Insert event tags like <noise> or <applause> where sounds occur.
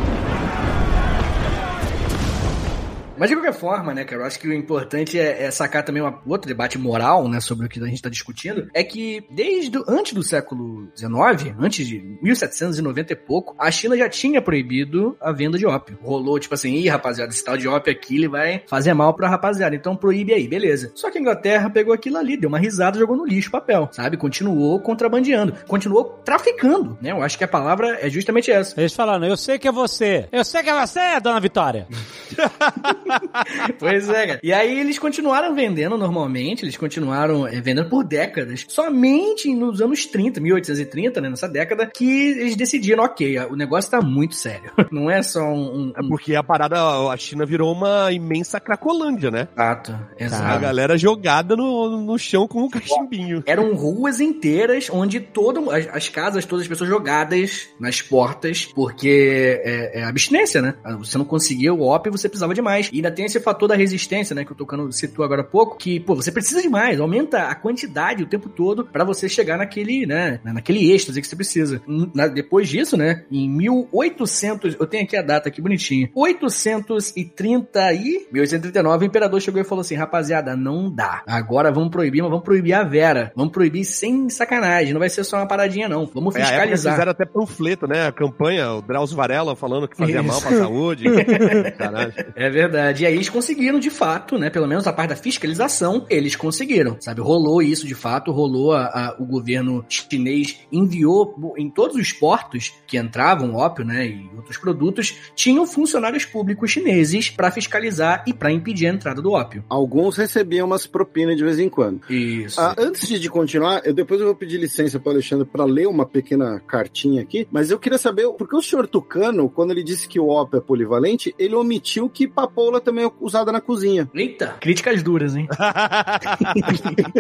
Mas de qualquer forma, né, cara, eu acho que o importante é, é sacar também uma, outro debate moral, né, sobre o que a gente está discutindo, é que desde antes do século XIX, antes de 1790 e pouco, a China já tinha proibido a venda de ópio. Rolou, tipo assim, ih, rapaziada, esse tal de ópio aqui, ele vai fazer mal pra rapaziada, então proíbe aí, beleza. Só que a Inglaterra pegou aquilo ali, deu uma risada, jogou no lixo o papel, sabe? Continuou contrabandeando, continuou traficando, né? Eu acho que a palavra é justamente essa. Eles falando, eu sei que é você. Eu sei que é você, dona Vitória. <laughs> <laughs> Pois é, cara. E aí eles continuaram vendendo normalmente, eles continuaram eh, vendendo por décadas. Somente nos anos 30, 1830, né, nessa década, que eles decidiram, ok, o negócio tá muito sério. <laughs> Não é só um... um, É porque a parada, a China virou uma imensa cracolândia, né? Exato, A exato. galera jogada no, no chão com um cachimbinho. Eram ruas inteiras onde todo, as, as casas, todas as pessoas jogadas nas portas, porque é, é abstinência, né? Você não conseguia o ópio, você precisava de mais. E ainda tem esse fator da resistência, né? Que o Tocano citou agora há pouco, que, pô, você precisa de mais, aumenta a quantidade o tempo todo pra você chegar naquele, né? Naquele êxtase que você precisa. Na- depois disso, né? Em 1800, eu tenho aqui a data aqui bonitinha. 830 e 1839, o imperador chegou e falou assim: rapaziada, não dá. Agora vamos proibir, mas vamos proibir a Vera. Vamos proibir sem sacanagem. Não vai ser só uma paradinha, não. Vamos É, fiscalizar. fizeram até panfleto, né? A campanha, o Drauzio Varela falando que fazia Isso. mal pra saúde. <laughs> Caralho. É verdade. E aí eles conseguiram, de fato, né? Pelo menos a parte da fiscalização, eles conseguiram. Sabe? Rolou isso de fato, rolou a, a- o governo chinês enviou em todos os portos que entravam ópio, né? E outros produtos, tinham funcionários públicos chineses pra fiscalizar e pra impedir a entrada do ópio. Alguns recebiam umas propinas de vez em quando. Isso. Ah, antes de continuar, eu depois eu vou pedir licença para Alexandre para ler uma pequena cartinha aqui, mas eu queria saber, porque o senhor Tucano, quando ele disse que o ópio é polivalente, ele omitiu que papoula também é usada na cozinha. Eita, críticas duras, hein?